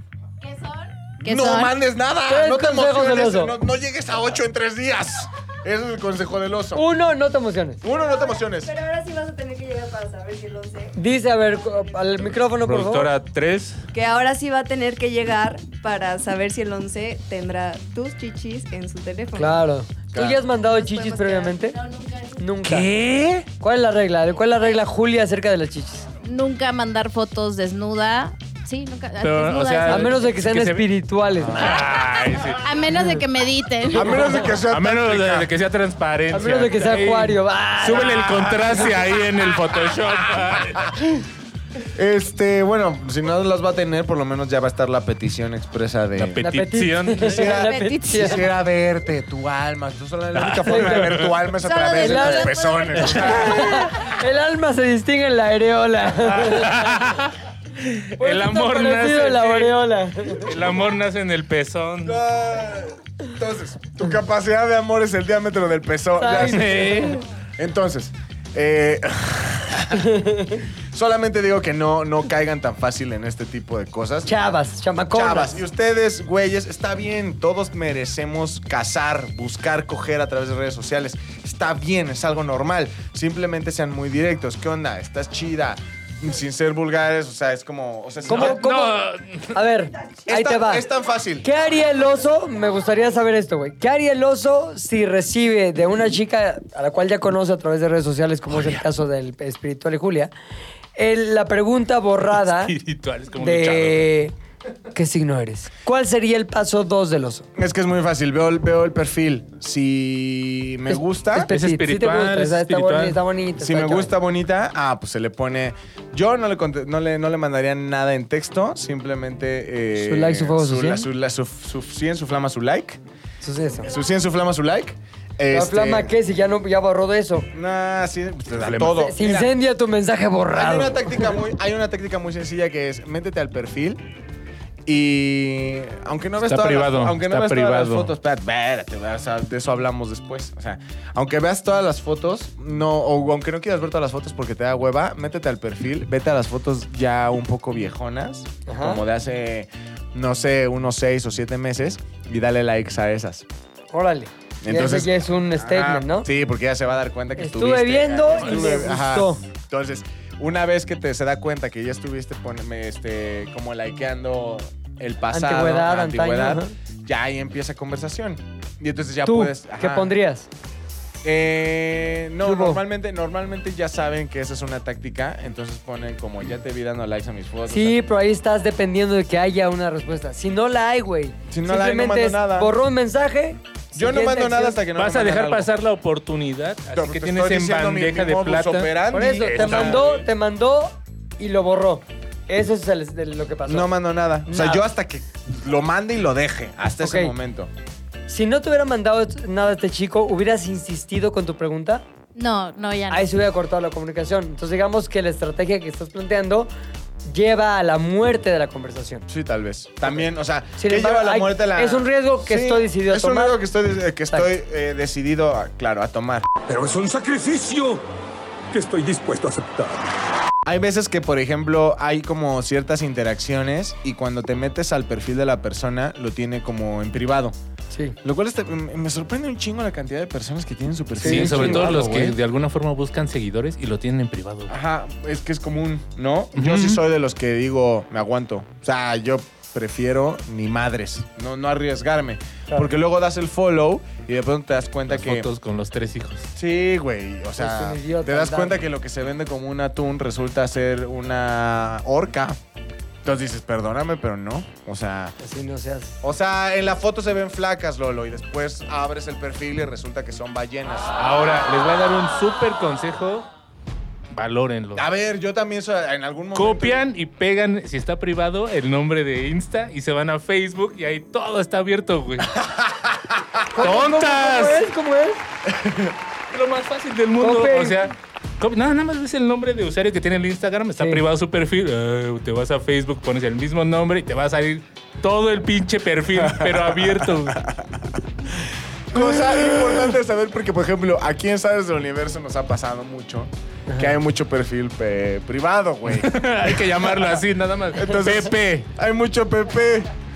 ¿Qué son? ¿Qué no son? mandes nada. ¿Tres No te consejos del emociones. oso? No, no llegues a 8 en 3 días. Ese es el consejo del oso. Uh. Uno, no te emociones. Uno, no te emociones. Pero ahora sí vas a tener que llegar para saber si lo sé. Dice, a ver, co- al micrófono, por favor. Productora 3. Que ahora sí va a tener que llegar para saber si el 11 tendrá tus chichis en su teléfono. Claro. ¿Tú Claro. ya has mandado chichis podemos previamente? No, nunca. Nunca. ¿Qué? ¿Cuál es la regla? ¿Cuál es la regla, Julia, acerca de las chichis? Nunca mandar fotos desnuda. Sí, nunca. Pero, desnuda, o sea, esa- A menos de que sean que se- Ah, espirituales. Ay, sí. a menos de que mediten. A menos de que sea. A menos de, tántrica. de que sea transparente. A menos de que sea acuario. Ah, Súbele el contraste ahí en el Photoshop. Este, bueno, si no las va a tener, por lo menos ya va a estar la petición expresa de. La petición. Quisiera, La petición. quisiera verte, tu alma. Tú solo- la única forma de ver tu alma es a Solo través de de- tus pezones. El alma se distingue en la areola. Por Ah, el eso está amor parecido nace. en la areola. El amor nace en el pezón. Ah, Entonces, tu capacidad de amor es el diámetro del pezón. Ya sé. Sí. Entonces, eh, solamente digo que no, no caigan tan fácil en este tipo de cosas. Chavas, chamaconas. Chavas, y ustedes, güeyes, está bien, todos merecemos cazar, buscar, coger a través de redes sociales. Está bien, es algo normal. Simplemente sean muy directos. ¿Qué onda? ¿Estás chida? Sin ser vulgares, o sea, es como. O sea, si ¿Cómo- no- cómo? Ah, No, A ver, es ahí tan- te va. Es tan fácil. ¿Qué haría el oso? Me gustaría saber esto, güey. ¿Qué haría el oso si recibe de una chica a la cual ya conoce a través de redes sociales, como es el caso del espiritual y Julia, el- la pregunta Ah. borrada espirituales como luchador. de ¿qué signo eres? ¿Cuál sería el paso 2 del oso? Es que es muy fácil. Veo, el- veo el perfil. Si me Es- gusta. pe- Es sí, sí te espiritual, gusta, es o sea, está boni- espiritual. Está bonita. Si está me chava. gusta bonita, ah, pues se le pone. Yo no le, conte- no le, no le mandaría nada en texto, simplemente. eh, Su like, su fuego, su la- cien. la- su, su, cien, su flama, su like. Eso es eso. Su 100, su flama, su like. ¿La Este, flama qué? Si ya, no, ya borró de eso. Nah, sí, pues, te da Flema. todo. Se Mira, incendia tu mensaje hay, borrado. una táctica muy, hay una táctica muy sencilla que es métete al perfil y aunque no veas Está todas privado, las, aunque no está veas todas las privado. fotos, espérate, espérate, o sea, de eso hablamos después. O sea, aunque veas todas las fotos, no, o aunque no quieras ver todas las fotos porque te da hueva, métete al perfil, vete a las fotos ya un poco viejonas, Ajá. como de hace, no sé, unos seis o siete meses, y dale likes a esas. Órale. Entonces Entonces- ya es un Ajá, statement, ¿no? Ah, Sí, porque ya se va a dar cuenta que Estuve estuviste. viendo Ah, y me ajá. gustó. Entonces, una vez que te se da cuenta que ya estuviste ponme, este, como likeando el pasado, Antigüedad, antaño, ya ahí empieza conversación. Y entonces ya ¿Tú puedes. qué ajá. Pues, pondrías? Eh, ¿Qué no, hubo? normalmente, normalmente ya saben que esa es una táctica. Entonces ponen como ya te vi dando likes a mis fotos. Sí, pero ahí estás dependiendo de que haya una respuesta. Si no la hay, güey. Si no la hay, no mando es nada. Borró un mensaje. Yo no siguiente mando nada acción. hasta que no Vas a me mandan dejar algo. pasar la oportunidad. Pero Así te que estoy tienes en diciendo mi- bandeja mi de modus plata. operandi. Por eso, te Está mandó, te mandó y lo borró. Eso es el- de lo que pasó. No mando nada. O sea, Nada. yo hasta que lo mande y lo deje. Hasta Ok. ese momento. si no te hubiera mandado nada este chico, ¿hubieras insistido con tu pregunta? No, no, ya no. Ahí se hubiera cortado la comunicación. Entonces, digamos que la estrategia que estás planteando lleva a la muerte de la conversación. Sí, tal vez. También, o sea, Sin ¿qué embargo, lleva la hay- muerte a la... es un riesgo que estoy decidido a es tomar. un riesgo que estoy, eh, que Exacto. estoy eh, decidido, a- claro, a tomar. Pero es un sacrificio que estoy dispuesto a aceptar. Hay veces que, por ejemplo, hay como ciertas interacciones y cuando te metes al perfil de la persona, lo tiene como en privado. Sí. Lo cual este- me me sorprende un chingo la cantidad de personas que tienen su perfil. Sí, en sobre todo privado, los que güey. de alguna forma buscan seguidores y lo tienen en privado. güey. Ajá, es que es común, ¿no? Yo sí Ujú. soy de los que digo, me aguanto. O sea, yo prefiero ni madres, no, no arriesgarme. Porque luego das el follow y de pronto te das cuenta Las que... fotos con los tres hijos. Sí, güey. O sea, un idiota te das andando. cuenta que lo que se vende como un atún resulta ser una orca. Entonces dices, perdóname, pero no. O sea, Así no seas. o sea, en la foto se ven flacas, Lolo, y después abres el perfil y resulta que son ballenas. Ahora, les voy a dar un súper consejo. Valórenlo. A ver, yo también soy- en algún Ah, momento. Copian y pegan, si está privado, el nombre de Insta y se van a Facebook y ahí todo está abierto, güey. ¿Cómo ¡Tontas! es? ¿Cómo es? Lo más fácil del mundo. Copien. O sea, cop- nada, nada más ves el nombre de usuario que tiene el Instagram, está Sí. privado su perfil. eh, te vas a Facebook, pones el mismo nombre y te va a salir todo el pinche perfil, pero abierto. güey. Cosa importante de saber, porque, por ejemplo, aquí en Sabes del Universo nos ha pasado mucho que hay mucho perfil pe- privado, güey. Hay que llamarlo así, nada más. Entonces- Pepe. hay mucho PP.